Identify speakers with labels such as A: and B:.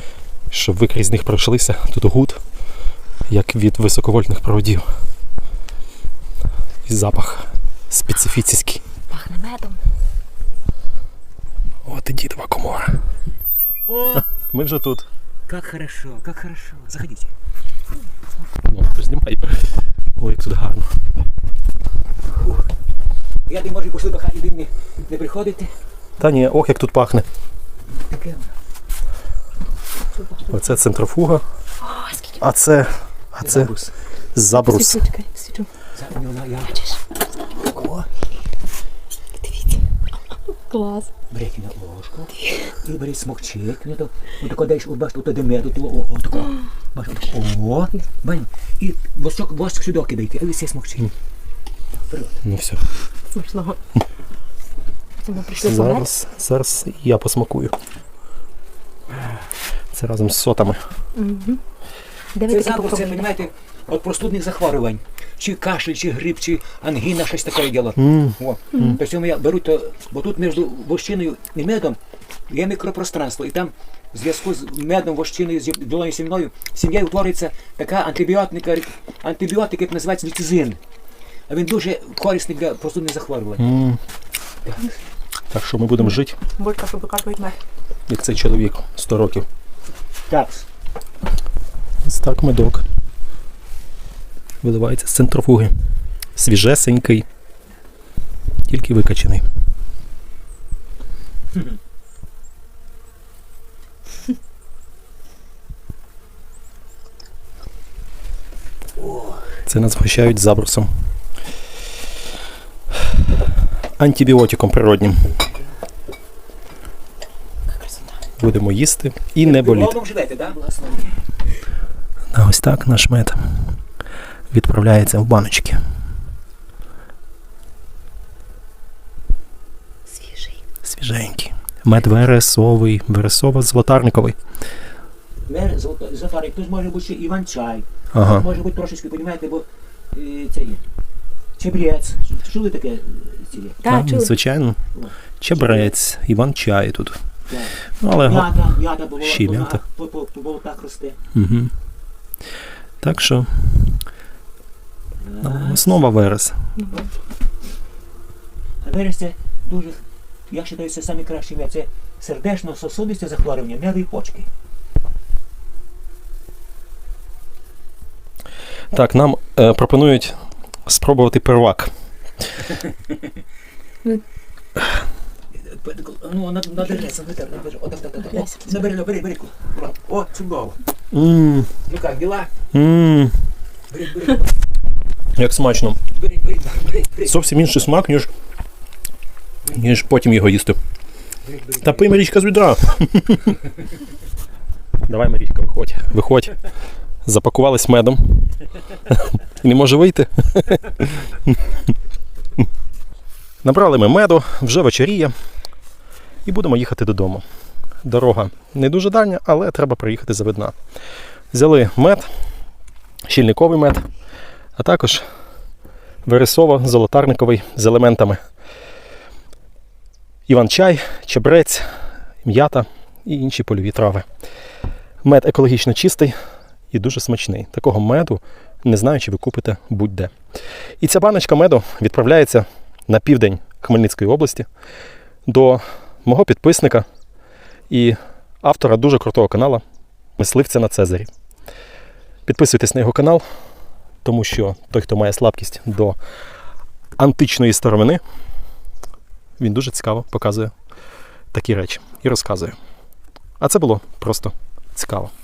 A: Щоб ви крізь них пройшлися, тут гуд, як від високовольтних проводів. І запах специфічний.
B: пахне медом.
A: От і дідова комора.
C: О,
A: Ми вже тут.
C: Как хорошо, как хорошо. Заходите.
A: Ну, знімай. Ой, як тут гарно.
C: Я не можу пішли до хаті від не, не приходити.
A: Та ні, ох, як тут пахне.
C: Таке воно.
A: Оце центрофуга,
B: О, скільки
A: а це. А це
C: Забрус.
B: свічу.
C: За- на- я-
B: Бачиш?
C: О,
B: Дивіться. Клас.
C: беріть на ложку і беріть смокчик. То, отако даєш, о, бачите, туди меду, ти, о, о, тако. Отако. О, бань. І восок, воск сюди кидайте, а ви все смокчик. Вперед.
A: Ну все.
B: Смачного. Це ми прийшли.
A: Зараз, зараз я посмакую. Це разом з сотами.
B: Де ви
C: Це
B: таке
C: запах, це,
B: попробували?
C: розумієте, от простудних захворювань. Чи кашель, чи грип, чи ангіна, щось таке діло. О. То цьому я беру, то, бо тут між вощиною і медом є мікропространство. І там в зв'язку з медом, вощиною, з долоною сімною, сім'єю утворюється така антибіотика, антибіотик, як називається ніцизин. А він дуже корисний для простудних захворювань.
A: Так що ми будемо жити,
B: Булька, щоб викатувати мед.
A: як цей чоловік 100 років.
C: Так.
A: Ось так медок. Виливається з центрофуги. Свіжесенький. Тільки викачений. Це нас гощають забрусом. антибіотиком природнім. Будемо їсти і не боліти. А ось так наш мед відправляється в баночки.
B: Свіжий.
A: Свіженький. Мед вересовий, вересово-золотарниковий.
C: Мер Зафарик, тут може бути ще Іван-чай.
A: Ага.
C: Може бути трошечки, розумієте, бо е, це є. Чебрець. Чули таке? е, Ці є?
B: Так,
A: Так,
B: чули.
A: звичайно. Чебрець, Іван чай тут.
C: Так.
A: Ну, але го-
C: М'ята, м'ята, бо
A: Ще й
C: вона
A: м'ята.
C: по, по, по болотах росте.
A: Угу. Так що ну, основа верес.
C: Верес це дуже, я вважаю, це самі кращі мед. Це сердечно-сосудисте захворювання, нерви і почки.
A: Так, нам е, пропонують спробувати первак.
C: Ну. О, Набери, набери, бери. О, чудово.
A: Мм,
C: Ну
A: мм,
C: Бери, бери,
A: як смачно. Зовсім інший смак, ніж, ніж потім його їсти. Та пий Марічка з відра. Давай, Марічка, виходь. Виходь. Запакувались медом. Не може вийти. Набрали ми меду, вже вечоріє. І будемо їхати додому. Дорога не дуже дальня, але треба приїхати за видна. Взяли мед, щільниковий мед, а також вересово-золотарниковий з елементами. Іван-чай, чебрець, м'ята і інші польові трави. Мед екологічно чистий і дуже смачний. Такого меду не знаю, чи ви купите будь-де. І ця баночка меду відправляється на південь Хмельницької області до мого підписника і автора дуже крутого каналу Мисливця на Цезарі. Підписуйтесь на його канал, тому що той, хто має слабкість до античної старовини, він дуже цікаво показує такі речі і розказує. А це було просто цікаво.